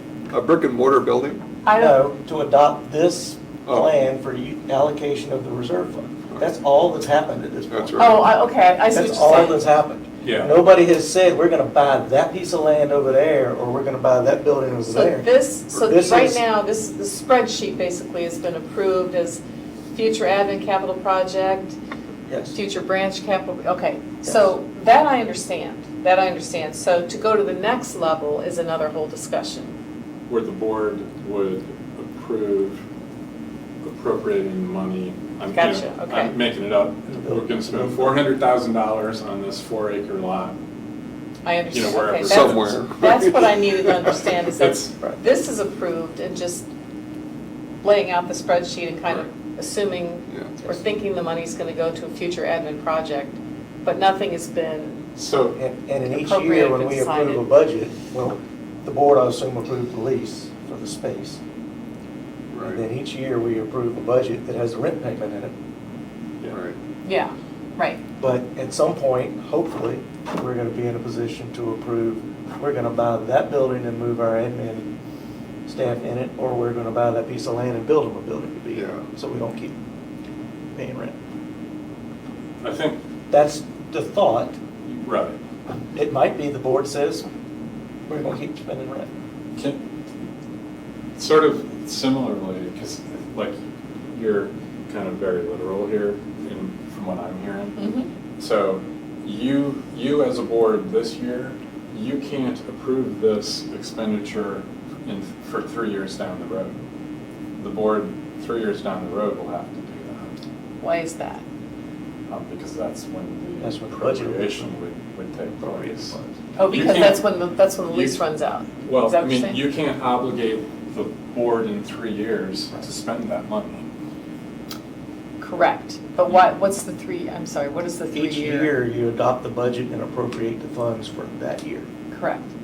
a brick and mortar building? I don't, No, to adopt this Oh. plan for u- allocation of the reserve fund. That's all that's happened at this point. That's right. oh, I- okay, I see what That's you're all saying. that's happened. Yeah. Nobody has said, we're going to buy that piece of land over there, or we're going to buy that building over So there. this, so This right is- now, this, the spreadsheet basically has been approved as future admin capital project, Yes. future branch capital, okay. So that I understand, that I understand. So to go to the next level is another whole discussion. where the board would approve appropriating money. I'm- you know, Gotcha, okay. I'm making it up. We're gonna spend four hundred thousand dollars on this four acre lot. I You know, understand, wherever. okay. that's- Somewhere. That's what I needed to understand, is that That's- this is approved and just laying out the spreadsheet and kind of assuming Yeah. We're thinking the money's gonna go to a future admin project, but nothing has been, So, And, and in each Appropriate year, if when we it's approve a cited. budget, well, the board, I assume, approved the lease for the space. And then Right, each year, we approve a budget that has a rent payment in it. yeah. right. yeah, right. But at some point, hopefully, we're gonna be in a position to approve, we're gonna buy that building and move our admin staff in it, or we're gonna buy that piece of land and build them a building to be Yeah. in, so we don't keep paying rent. I think, That's the thought. right. It might be the board says, we're gonna keep spending rent. Can- Sort of similarly, because like you're kind of very literal here in, from what I'm hearing. Mm-hmm. So you, you as a board this year, you can't approve this expenditure in, for three years down the road. The board, three years down the road, will have to do Why is that? that, um, because that's when the That's when the budget- appropriation would, would take place. Oh, You because can't- that's when, the that's when the you- lease runs out. Is Well, that I what you're mean, saying? you can't obligate the board in three years to spend that money. Correct, but why, what's the three, I'm sorry, what is the three-year? Each year, you adopt the budget and appropriate the funds for that year. Correct.